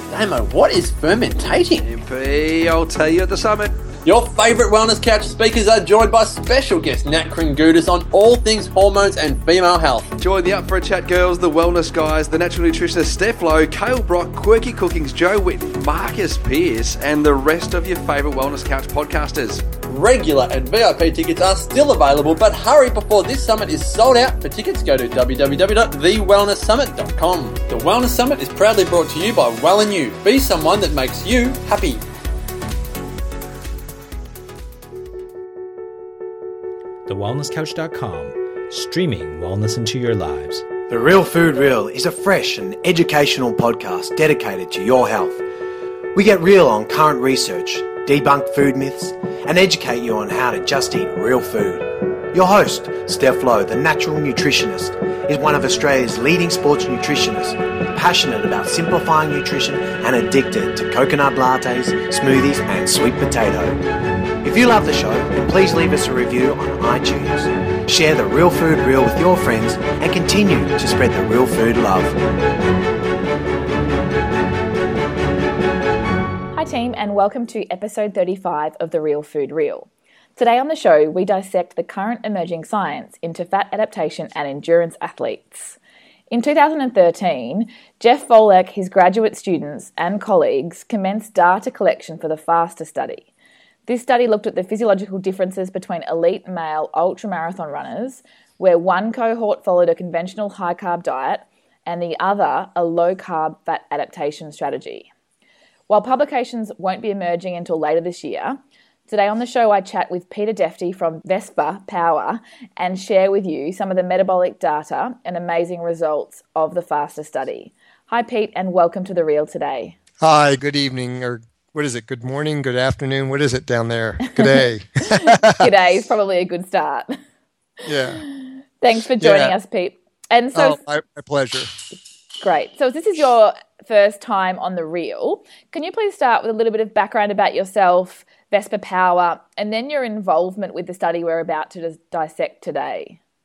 Damo, what is fermentating? MP, I'll tell you at the summit. Your favourite wellness couch speakers are joined by special guest Nat Kringoudis on all things hormones and female health. Join the Up for a Chat girls, the wellness guys, the natural nutritionist Steph Lowe, Kale Brock, Quirky Cookings, Jo Whitton, Marcus Pierce, and the rest of your favourite wellness couch podcasters. Regular and VIP tickets are still available, but hurry before this summit is sold out. For tickets, go to www.thewellnesssummit.com. The Wellness Summit is proudly brought to you by Well and You. Be someone that makes you happy. TheWellnessCouch.com, streaming wellness into your lives. The Real Food Reel is a fresh and educational podcast dedicated to your health. We get real on current research, debunk food myths, and educate you on how to just eat real food. Your host, Steph Lowe, the natural nutritionist, is one of Australia's leading sports nutritionists, passionate about simplifying nutrition and addicted to coconut lattes, smoothies, and sweet potato. If you love the show, then please leave us a review on iTunes. Share the Real Food Reel with your friends and continue to spread the real food love. Hi, team, and welcome to episode 35 of The Real Food Reel. Today on the show, we dissect the current emerging science into fat adaptation and endurance athletes. In 2013, Jeff Volek, his graduate students, and colleagues commenced data collection for the FASTER study. This study looked at the physiological differences between elite male ultramarathon runners, where one cohort followed a conventional high carb diet and the other a low carb fat adaptation strategy. While publications won't be emerging until later this year, today on the show I chat with Peter Defty from Vespa Power and share with you some of the metabolic data and amazing results of the FASTER study. Hi, Pete, and welcome to The Reel today. Hi, good evening or what is it? Good morning, good afternoon. What is it down there? Good day. good day is probably a good start. Yeah. Thanks for joining yeah. us, Pete. And so, oh, my, my pleasure. Great. So, this is your first time on the reel. Can you please start with a little bit of background about yourself, Vespa Power, and then your involvement with the study we're about to dissect today?